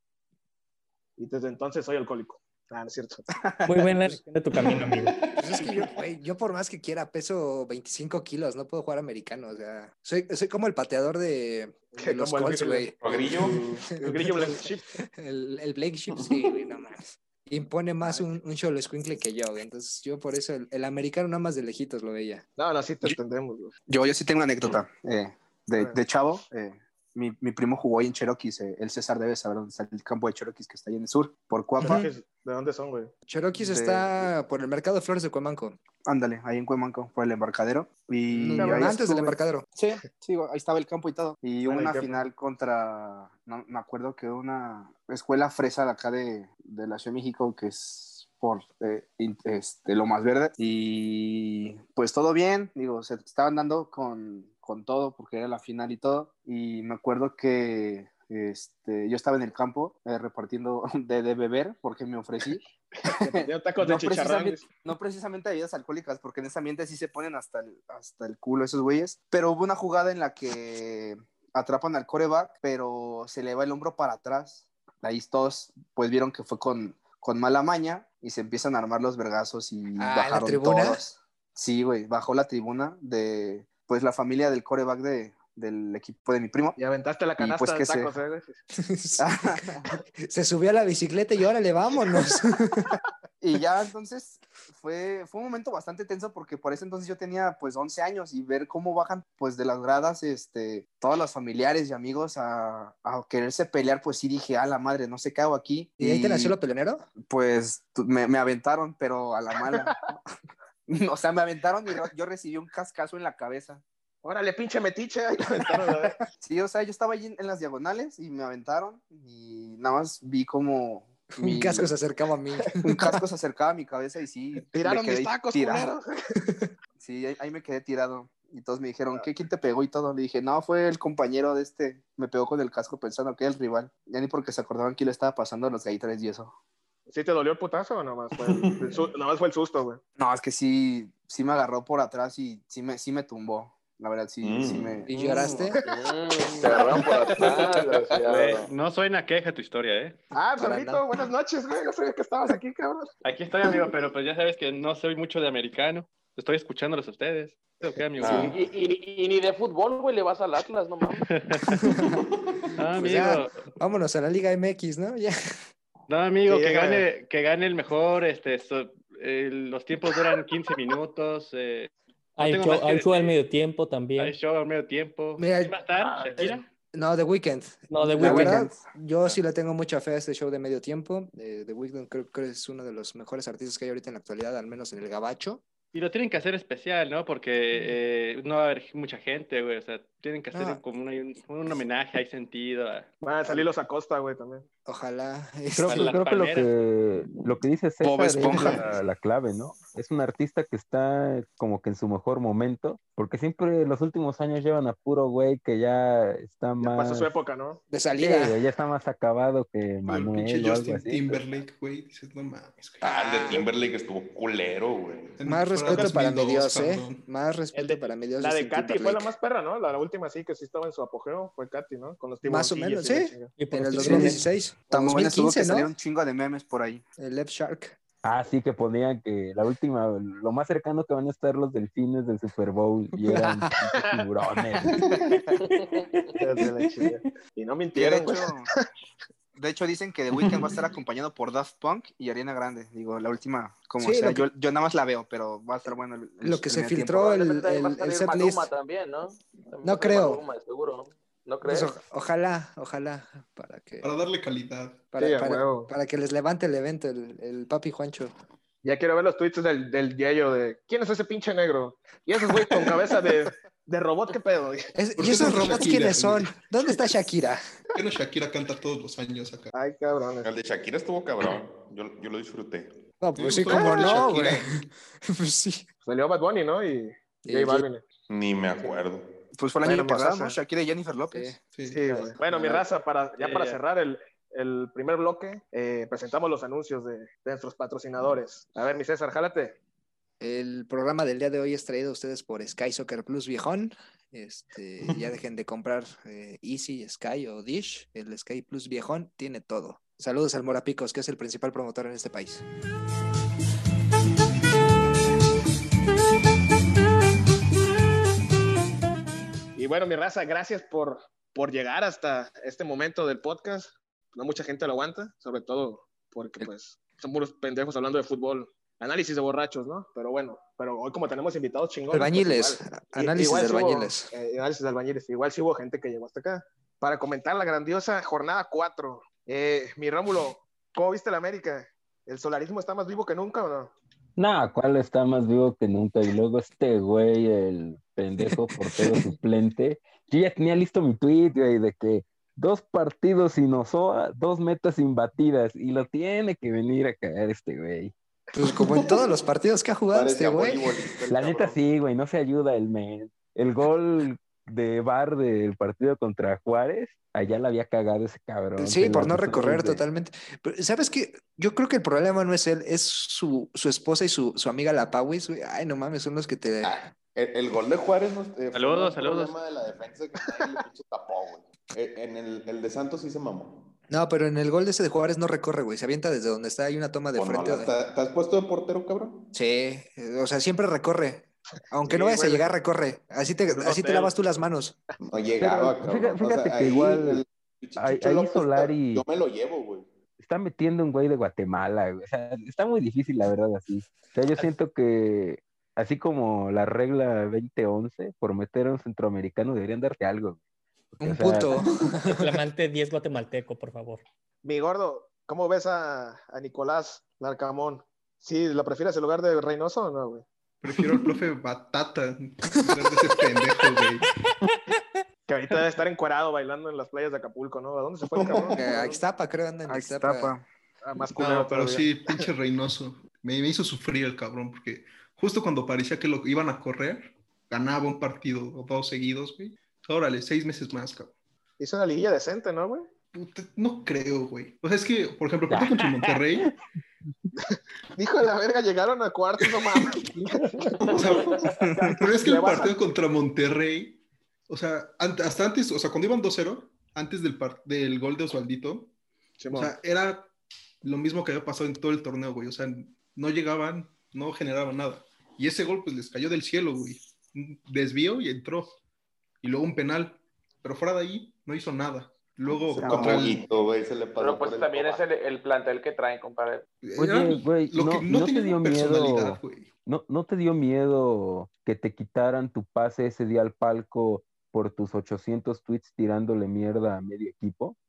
y desde entonces soy alcohólico. Ah, no es cierto. Muy buena elección de tu camino, amigo. Pues es que yo, güey, yo por más que quiera peso 25 kilos, no puedo jugar americano. O sea, soy, soy como el pateador de, de Que los como el Colts, grillo. güey. Grillo. El grillo blanco chip. El, el Blake Ship, sí, güey, no más. Impone más un, un solo escuincle que yo, güey. Entonces, yo por eso el, el americano nada más de lejitos lo veía. No, no, sí te entendemos. güey. Yo, yo sí tengo una anécdota eh, de, de chavo. eh, mi, mi primo jugó ahí en Cherokees. eh, el César debe saber dónde está el campo de Cherokees que está ahí en el sur, por Cuapa. Chofis, ¿De dónde son, güey? Cherokees De- está Ah, por el mercado de flores de Cuemanco. Ándale, ahí en Cuemanco, por el embarcadero. Y Mm, ahí antes del estuve. embarcadero. Sí, sí, ahí estaba el campo y todo. Y hubo Bueno, ¿y una qué? final contra, no me acuerdo que una escuela fresa de acá de, de la Ciudad de México, que es por eh, in- este, lo más verde. Y pues todo bien, digo, se estaban dando con, con todo porque era la final y todo. Y me acuerdo que este, yo estaba en el campo eh, repartiendo de, de beber porque me ofrecí. Tienen tacos de No chicharrón. precisamente, no precisamente bebidas alcohólicas, porque en ese ambiente sí se ponen hasta el, hasta el culo esos güeyes. Pero hubo una jugada en la que atrapan al coreback, pero se le va el hombro para atrás. Ahí todos pues vieron que fue con, con mala maña y se empiezan a armar los vergazos y Ah, ¿la bajaron tribuna? todos. Sí, güey, bajó la tribuna de pues la familia del coreback de, del equipo de mi primo. Y aventaste la canasta pues de que se- tacos, eh, güey. Se subió a la bicicleta y ahora le vámonos. Y ya entonces fue, fue un momento bastante tenso porque por ese entonces yo tenía pues 11 años y ver cómo bajan pues de las gradas este, todos los familiares y amigos a, a quererse pelear, pues sí dije, a la madre, no sé qué hago aquí. ¿Y ahí te nació lo pelonero? pues tu- me, me aventaron, pero a la mala. o sea, me aventaron y ro- yo recibí un cascazo en la cabeza. Órale, pinche metiche. Y lo aventaron a la verga. Sí, o sea, yo estaba allí en, en las diagonales y me aventaron y nada más vi como... Un mi- casco se acercaba a mí. un casco se acercaba a mi cabeza y sí. me Tiraron mis quedé tacos, tirado. culero. Sí, ahí, ahí me quedé tirado. y todos me Ah. dijeron, ¿qué? ¿Quién te pegó y todo? Le dije, no, fue el compañero de este. Me pegó con el casco pensando que era el rival. Ya ni porque se acordaban que le estaba pasando a los gaitares y eso. ¿Sí te dolió el putazo o nomás fue el, el su- nomás fue el susto, güey? No, es que sí, sí me agarró por atrás y sí me, sí me tumbó. La verdad, sí, Mm. sí me... Mm. ¿Y lloraste? Te agarraron por atrás, desgraciado. No suena queja tu historia, ¿eh? Ah, Para Sabrito, nada. buenas noches, güey. No sabía que estabas aquí, cabrón. Aquí estoy, amigo, pero pues ya sabes que no soy mucho de americano. Estoy escuchándolos a ustedes. Ok, amigo. Ah. Y, y- y ni de fútbol, güey, le vas al Atlas, no mames. Ah, Pues amigo. Vámonos a la Liga MX, ¿no? Ya. No, amigo, Sí, que ya. gane, que gane el mejor. Este, so- eh, los tiempos duran 15 minutos. eh, Hay tengo show, más que hay show al decir. medio tiempo también. hay show al medio tiempo. Mira, ¿Quién va a estar? ¿Shakira? No, The Weeknd. No, The La Weeknd. verdad, yo sí le tengo mucha fe a este show de medio tiempo. Eh, The Weeknd creo que es uno de los mejores artistas que hay ahorita en la actualidad, al menos en el gabacho. Y lo tienen que hacer especial, ¿no? Porque eh, no va a haber mucha gente, güey. O sea, tienen que hacer No. como una- un, un homenaje, hay sentido. ah. a- Van a salir Ah, los Acosta, güey, también. Ojalá. Creo, este, Para las creo que lo palmeras. que lo que dice César Bob es Esponja. la, la clave, ¿no? Es un artista que está como que en su mejor momento, porque siempre en los últimos años llevan a puro güey que ya está Ya más pasó su época, ¿no? de Sí, salida. güey, ya está más acabado que el Manuel pinche o algo Justin así. Timberlake, güey. Dices, no mames, güey. Ah, el de Timberlake estuvo culero, güey. En- Más fuera respeto para mi 2002, Dios, ¿eh? cabrón. Más El respeto de- para mi Dios. La de Justin Katy fue la Timberlake. más perra, ¿no? La, la última sí que sí estaba en su apogeo fue Katy, ¿no? Con los Más tiburoncillos o menos, y la sí. chingada. En el Sí. 2016. o Tan buena estuvo que 2015, salieron ¿no? un chingo de memes por ahí. El Left Shark. Ah, sí, que ponían que la última, lo más cercano que van a estar los delfines del Super Bowl y eran pinches tiburones. Hijos de la chingada. Y no Y de mintieron, hecho, güey. de hecho dicen que The Weeknd va a estar acompañado por Daft Punk y Ariana Grande. Digo, la última, como Sí, sea, lo que- yo, yo nada más la veo, pero va a estar bueno. el- el- Lo que el se medio filtró el, Probablemente el, va a el salir set Maluma list. también, ¿no? También va a No salir creo. Maluma, seguro. ¿No Pues, crees? o- ojalá, ojalá, para que, Para darle calidad. para, Sí, a para- huevo. para que les levante el evento el, el papi Juancho. Ya quiero ver los tweets del, del Yayo de ¿Quién es ese pinche negro? Y esos güey con cabeza de, de robot, ¿qué pedo? Es- ¿Por ¿Y qué esos no robots Shakira, quiénes son? güey? ¿Dónde está Shakira? ¿Por qué no Shakira canta todos los años acá? Ay, cabrones. El de Shakira estuvo cabrón. Yo, yo lo disfruté. No, Me pues sí, gustó cómo mucho no, güey. Shakira. Pues sí. Salió Bad Bunny, ¿no? Y Y- J Balvin. Ni me acuerdo. tiempo. Pues fue el Bueno, año mi pasado, raza. ¿no? Shakira y Jennifer sí. López. Sí, güey. Bueno, mi raza, para, ya Sí, para ya. cerrar el, el primer bloque, eh, presentamos los anuncios de, de nuestros patrocinadores. A ver, mi César, jálate. El programa del día de hoy es traído a ustedes por Sky Soccer Plus Viejón. Este, ya dejen de comprar eh, Easy, Sky o Dish. El Sky Plus Viejón tiene todo. Saludos al Morapicos, que es el principal promotor en este país. Y bueno, mi raza, gracias por, por llegar hasta este momento del podcast. No mucha gente lo aguanta, sobre todo Eh. porque pues son puros pendejos hablando de fútbol. Análisis de borrachos, ¿no? Pero bueno, pero hoy como tenemos invitados chingones. pues, Albañiles, igual- i- análisis igual de sí hubo, albañiles. eh, análisis de albañiles. Igual sí hubo gente que llegó hasta acá. Para comentar la grandiosa jornada 4. Eh, mi Rómulo, ¿cómo viste la América? ¿El solarismo está más vivo que nunca o no? Nah, ¿cuál está más vivo que nunca? Y luego este güey, el pendejo portero suplente. Yo ya tenía listo mi tweet, güey, de que dos partidos sin Ozoa, dos metas imbatidas, y lo tiene que venir a caer este güey. Pues como en todos los partidos que ha jugado este Parecía güey. voleibolista. el La neta cabrón. sí, güey, no se ayuda el men. El gol de Bar del partido contra Juárez, allá la había cagado ese cabrón. Sí, en por las no recorrer opciones de- totalmente. Pero, ¿sabes qué? Yo creo que el problema no es él, es su, su esposa y su, su amiga la Pawis. güey. Ay, no mames, son los que te... Ah, el, el gol de Juárez no, eh, Saludos, fue un saludos. problema de la defensa que nadie le pinche tapó, güey. Eh, En el, el de Santos sí se mamó. No, pero en el gol de ese de Juárez no recorre, güey. Se avienta desde donde está, hay una toma de ¿O Pues no? frente. o de- ¿Te, te has puesto de portero, cabrón? Sí, eh, o sea, siempre recorre. Aunque Sí, no vayas güey. a llegar, recorre. Así te, Es un así te hotel. lavas tú las manos. No llegaba, Pero, cabrón. fíjate- fíjate que ahí igual, el pinche ahí- Chucho ahí López, Solari- Yo me lo llevo, güey. está metiendo un güey de Guatemala, güey. O sea, está muy difícil, la verdad, así. O sea, yo siento que, así como la regla 2011, por meter a un centroamericano deberían darte algo. güey. Porque, Un o sea, punto. Flamante 10 guatemalteco, por favor. Mi gordo, ¿cómo ves a, a Nicolás Larcamón? ¿Sí lo prefieres en lugar de Reynoso o no, güey? Prefiero al profe Batata. en lugar de ese pendejo, güey. Que ahorita debe estar encuerado bailando en las playas de Acapulco, ¿no? ¿A dónde se fue el cabrón? Eh, A Ixtapa, creo, anda en Ahí está, Ixtapa. pa. Ah, más culero No, pero todavía. sí, pinche Reynoso. Me, me hizo sufrir el cabrón, porque justo cuando parecía que lo iban a correr, ganaba un partido o dos seguidos, güey. Órale, seis meses más, cabrón. Hizo una liguilla decente, ¿no, güey? Puta, no creo, güey. O sea, es que, por ejemplo, Puebla contra el Monterrey, Dijo la verga, llegaron a cuartos, no mames. o sea, pero es que el Le vas a- partido contra Monterrey, o sea, an- hasta antes, o sea, cuando iban 2-0, antes del, par- del gol de Osvaldito, o sea, era lo mismo que había pasado en todo el torneo, güey. O sea, no llegaban, no generaban nada. Y ese gol, pues les cayó del cielo, güey. Un Desvío y entró. Y luego un penal. Pero fuera de ahí, no hizo nada. Luego, sea, contra el- Poquito, güey, se le pasó Pero pues por el Eh, ah, también es coba. el, el plantel que traen, compadre. era Oye, güey, lo no, que no no, te tenía dio miedo. personalidad, güey. ¿No, ¿No te dio miedo que te quitaran tu pase ese día al palco por tus 800 tweets tirándole mierda a medio equipo?